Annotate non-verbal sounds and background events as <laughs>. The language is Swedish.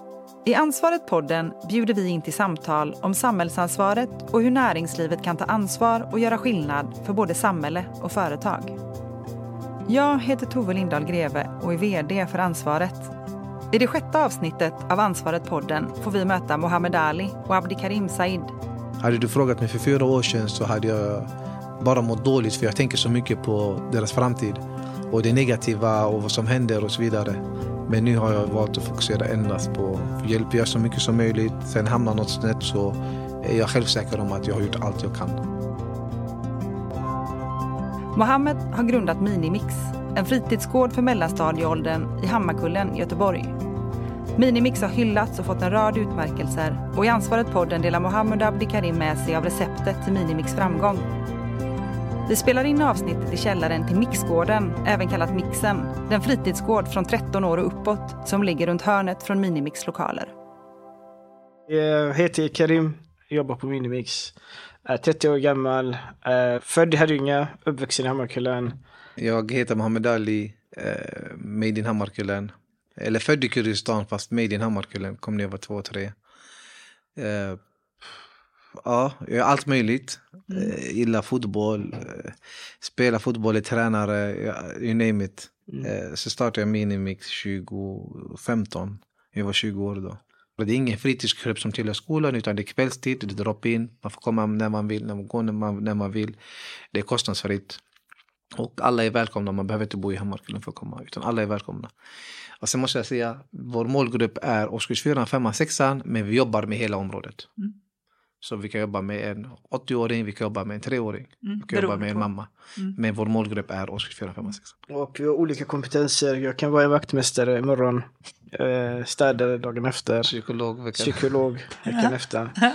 I Ansvaret-podden bjuder vi in till samtal om samhällsansvaret och hur näringslivet kan ta ansvar och göra skillnad för både samhälle och företag. Jag heter Tove Lindahl Greve och är VD för Ansvaret. I det sjätte avsnittet av Ansvaret-podden får vi möta Mohammed Ali och Abdikarim Said. Hade du frågat mig för fyra år sedan så hade jag bara mått dåligt för jag tänker så mycket på deras framtid och det negativa och vad som händer och så vidare. Men nu har jag valt att fokusera endast på att hjälpa jag så mycket som möjligt. Sen hamnar något snett så är jag självsäker om att jag har gjort allt jag kan. Mohammed har grundat Minimix, en fritidsgård för mellanstadieåldern i Hammarkullen, Göteborg. Minimix har hyllats och fått en rad utmärkelser och i Ansvaret-podden delar Mohammed Abdikarim med sig av receptet till Minimix framgång. Vi spelar in avsnittet i källaren till Mixgården, även kallat Mixen. Den fritidsgård från 13 år och uppåt som ligger runt hörnet från Minimix lokaler. Jag heter Karim, jobbar på Minimix. Är 30 år gammal, född i Herrljunga, uppvuxen i Hammarkullen. Jag heter Mohammed Ali, eh, made in Hammarkullen. Eller född i Kurdistan fast made in Hammarkullen, kom när jag var två, tre. Ja, jag gör allt möjligt. Mm. Eh, gillar fotboll, eh, spelar fotboll, är tränare, you name it. Mm. Eh, så startade jag Minimix 2015. Jag var 20 år då. Det är ingen fritidsklubb som tillhör skolan utan det är kvällstid, det är drop-in. Man får komma när man vill, när man går när man, när man vill. Det är kostnadsfritt. Och alla är välkomna, man behöver inte bo i Hammarkullen för att komma. Utan alla är välkomna. Och sen måste jag säga, vår målgrupp är årskurs 4, 5, 6 men vi jobbar med hela området. Mm. Så vi kan jobba med en 80-åring, vi kan jobba med en 3-åring, mm, vi kan jobba med en mamma. Mm. Men vår målgrupp är årskurs 4, 5, 6. Och vi har olika kompetenser. Jag kan vara en vaktmästare imorgon, eh, städare dagen efter, psykolog veckan, psykolog veckan <laughs> efter.